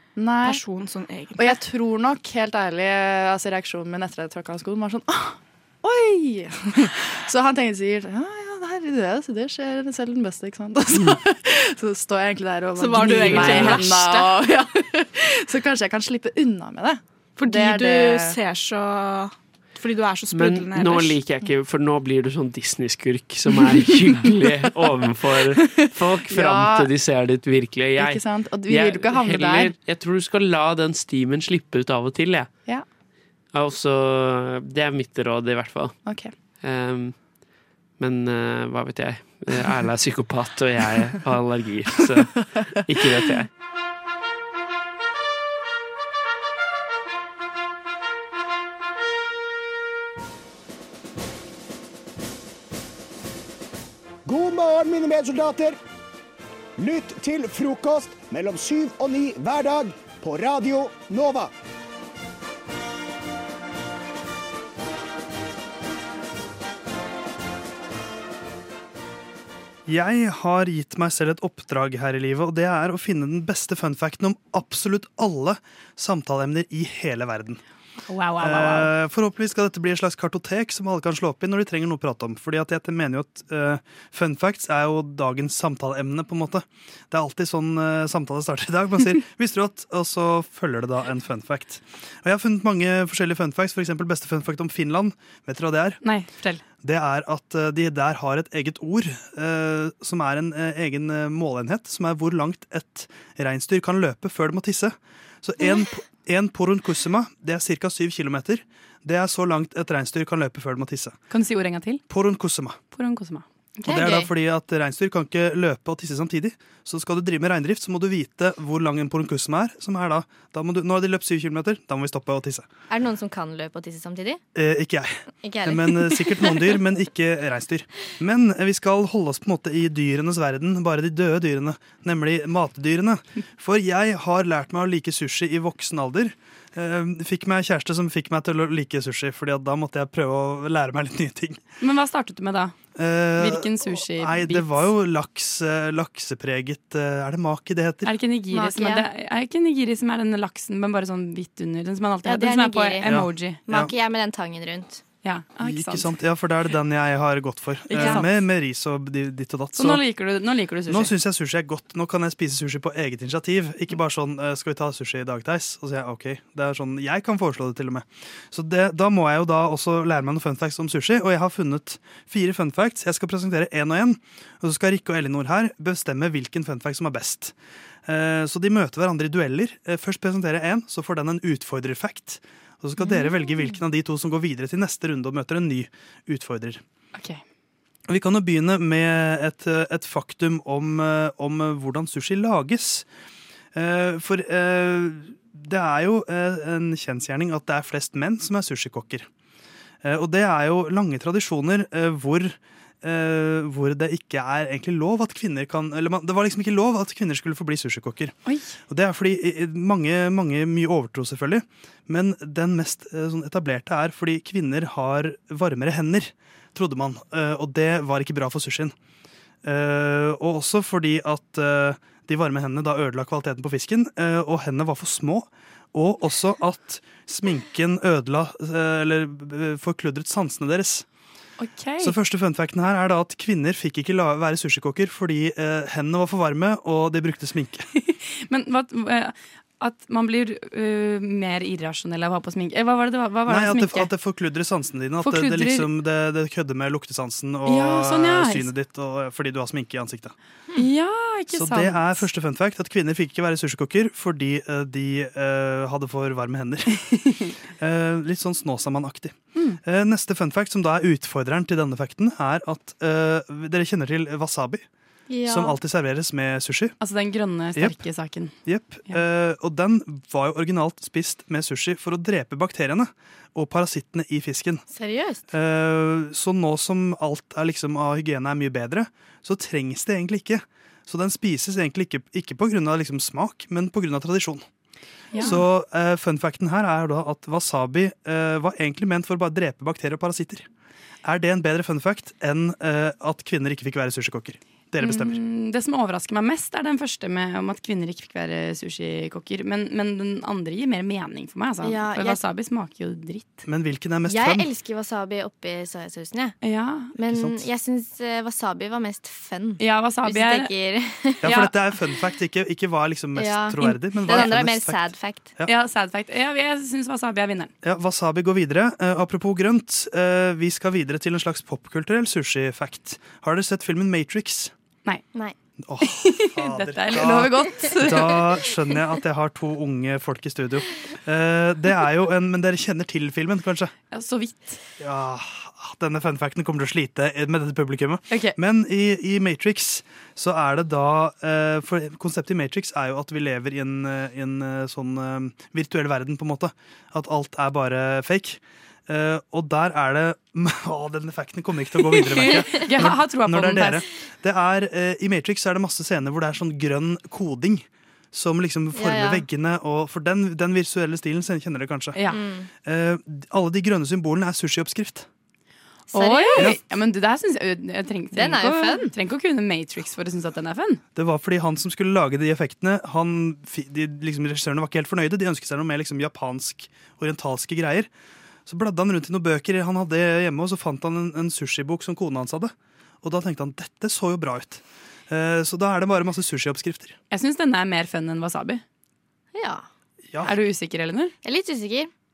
Nei. person sånn egentlig. Og jeg tror nok, helt ærlig, altså reaksjonen min etter at jeg tråkka av skoen, var sånn Åh, Oi! Så han tenkte sikkert ja, ja, det, her, det, så det skjer selv den beste, ikke sant. Og Så, så står jeg egentlig der og Mm. Så var du gnir egentlig meg i den hendene, og- Ja. Så kanskje jeg kan slippe unna med det. Fordi Det er du det- ser så Fordi du er så Men sprudlende nå liker jeg ikke, for nå blir du sånn Disney-skurk som er hyggelig overfor folk fram Ja. til de ser ditt virkelige jeg. Ikke sant? Og vi vil jo ikke havne heller- der. Jeg tror du skal la den stimen slippe ut av og til, jeg. Ja, Altså, det er mitt råd, i hvert fall. ok. Ehm, men eh, hva vet jeg. Eh, Erle er psykopat, og jeg har allergier, så ikke vet jeg. God morgen, mine medsoldater. Lytt til frokost mellom syv og ni hver dag på Radio Nova. Jeg har gitt meg selv et oppdrag her i livet, og det er å finne den beste funfacten om absolutt alle samtaleemner i hele verden. Wow, Eh, forhåpentligvis skal dette bli et slags kartotek som alle kan slå opp i når de trenger noe å prate om. Fordi at jeg mener jo at eh, fun facts er jo dagens samtaleemne, på en måte. Det er alltid sånn eh, samtale starter i dag. Man sier 'visste du at', og så følger det da en fun fact. Og jeg har funnet mange forskjellige fun facts, f.eks. beste fun fact om Finland. Vet dere hva det er? Nei, fortell. Det er at eh, de der har et eget ord, eh, som er en eh, egen eh, måleenhet, som er hvor langt et reinsdyr kan løpe før det må tisse. Så en, po- en porunkusima, det er ca. 7 km. Det er så langt et reinsdyr kan løpe før det må tisse. Kan du si ordet en gang til? Porunkusima. Poronkosma. Og det er da fordi at reinsdyr kan ikke løpe og tisse samtidig. Så skal du drive med reindrift, så må du vite hvor lang en porunkusima er. Som er da, da må du, Nå har de løpt 7 km, da må vi stoppe og tisse. Er det noen som kan løpe og tisse samtidig? Eh, ikke jeg. Ikke jeg heller. men eh, sikkert noen dyr, men ikke reinsdyr. Men eh, vi skal holde oss på en måte i dyrenes verden, bare de døde dyrene, nemlig matdyrene. For jeg har lært meg å like sushi i voksen alder. Eh, Fikk meg kjæreste som fikk meg til å like sushi, Fordi at da måtte jeg prøve å lære meg litt nye ting. Men hva startet du med da? Eh, Hvilken sushi? Nei, det var jo laks, eh, laksepreget eh, Er det maki det heter? Er det ikke nigiri som er, det er ikke nigiri som er denne laksen, men bare sånn hvitt under? Den som man alltid Ja, har, det den er som er på nigiri. emoji. Maker jeg med den tangen rundt. Ja, ah, ikke Ikke sant. sant? Ja, for det er det den jeg har gått for. Ikke Eh, sant. Med, med ris og di- ditt og datt. Så nå liker du, nå liker du sushi? Nå syns jeg sushi er godt. Nå kan jeg spise sushi på eget initiativ. Ikke bare sånn eh, 'skal vi ta sushi i dag, Theis?' Og så sier jeg OK. Det er sånn, Jeg kan foreslå det, til og med. Så det, da må jeg jo da også lære meg noen fun facts om sushi. Og jeg har funnet fire fun facts. Jeg skal presentere én og én. Og så skal Rikke og Elinor her bestemme hvilken fun fact som er best. Eh, Så de møter hverandre i dueller. Eh, Først presenterer jeg én, så får den en utfordrerfact. Og så Mm. skal dere velge hvilken av de to som går videre til neste runde og møter en ny utfordrer. Ok. Vi kan jo begynne med et, eh, et faktum om, eh, om eh, hvordan sushi lages. Eh, For eh, det er jo eh, en kjensgjerning at det er flest menn som er sushikokker. Eh, Og det er jo lange tradisjoner eh, hvor eh, hvor det ikke er egentlig lov at kvinner kan Eller man, det var liksom ikke lov at kvinner skulle få bli sushikokker. Og det er fordi eh, mange, mange mye overtro, selvfølgelig. Men den mest eh, sånn etablerte er fordi kvinner har varmere hender, trodde man. Eh, og det var ikke bra for sushien. Eh, og også fordi at eh, de varme hendene da ødela kvaliteten på fisken, eh, og hendene var for små. Og også at sminken ødela, eh, eller eh, forkludret sansene deres. Ok. Så første funfacten her er da at kvinner fikk ikke la være sushikokker fordi eh, hendene var for varme, og de brukte sminke. Men hva, eh, at man blir eh, mer irrasjonell av å ha på sminke? Eh, Hva var det det var? Hva var Nei, det at det, sminke? at det forkludrer sansene dine. At det, Forkludrer- det, liksom, det, det kødder med luktesansen og Ja, sånn, ja. eh, synet ditt og, fordi du har sminke i ansiktet. Ja, ikke Så sant. det er første fun fact, at kvinner fikk ikke være sushikokker fordi eh, de eh, hadde for varme hender. Eh, litt sånn Snåsamann-aktig. Hmm. Eh, neste fun fact, som da er utfordreren til denne facten, er at eh, dere kjenner til wasabi, Ja. som alltid serveres med sushi. Altså den grønne, Jepp. sterke saken. Jepp. Eh, og den var jo originalt spist med sushi for å drepe bakteriene og parasittene i fisken. Seriøst? Eh, så nå som alt er liksom av hygiene er mye bedre, så trengs det egentlig ikke. Så den spises egentlig ikke, ikke pga. Liksom smak, men pga. tradisjon. Ja. Så eh, fun facten her er da at wasabi eh, var egentlig ment for å bare drepe bakterier og parasitter. Er det en bedre fun fact enn eh, at kvinner ikke fikk være sushikokker? Dere bestemmer. Mm, Det som overrasker meg mest, er den første med, om at kvinner ikke fikk være sushikokker. Men, men den andre gir mer mening for meg. Altså. Ja, for jeg- wasabi smaker jo dritt. Men hvilken er mest jeg fun? elsker wasabi oppi soyasausen, jeg. Men Ikke sant? jeg syns eh, wasabi var mest fun. Ja, wasabi Hvis er- du tenker Ja, for dette er fun fact, ikke, ikke hva er liksom mest Ja. troverdig. Men hva Den andre funnest er mer fact? sad fact. Ja. Ja, sad fact. Ja, jeg syns wasabi er vinneren. Ja, Wasabi går videre. Eh, apropos grønt, eh, vi skal videre til en slags popkulturell sushi-fact. Har dere sett filmen Matrix? Nei. Åh, Dette er lover godt. Da skjønner jeg at jeg har to unge folk i studio. Eh, det er jo en, Men dere kjenner til filmen, kanskje? Ja, så vidt. Ja, denne funfacten kommer til å slite med dette publikummet. Ok. Men i, i Matrix så er det da eh, For konseptet i Matrix er jo at vi lever i en, eh, i en eh, sånn eh, virtuell verden, på en måte. At alt er bare fake. Eh, og der er det Å, denne facten kommer ikke til å gå videre, merker Jeg har- har troa på Når det er den, dere. Det er, eh, I Matrix er det masse scener hvor det er sånn grønn koding. Som liksom former Ja, ja. veggene, og for den, den visuelle stilen kjenner dere kanskje. Ja. Mm. Eh, alle de grønne symbolene er sushioppskrift. Oi! Ja. Ja, men det der synes jeg, jeg trenger, Den trenger er jo ikke å- Trenger ikke å kunne Matrix for å synes at den er fun. Det var fordi han som skulle lage de effektene han, fi- de, liksom, Regissørene var ikke helt fornøyde. De ønsket seg noe mer liksom, japansk, orientalske greier. Så bladde han rundt i noen bøker han hadde hjemme, og så fant han en, en sushibok som kona hans hadde. Og da tenkte han dette så jo bra ut. Eh, så da er det bare masse sushioppskrifter. Jeg syns denne er mer fun enn wasabi. Ja. Er du usikker, Elinor? Jeg er litt usikker.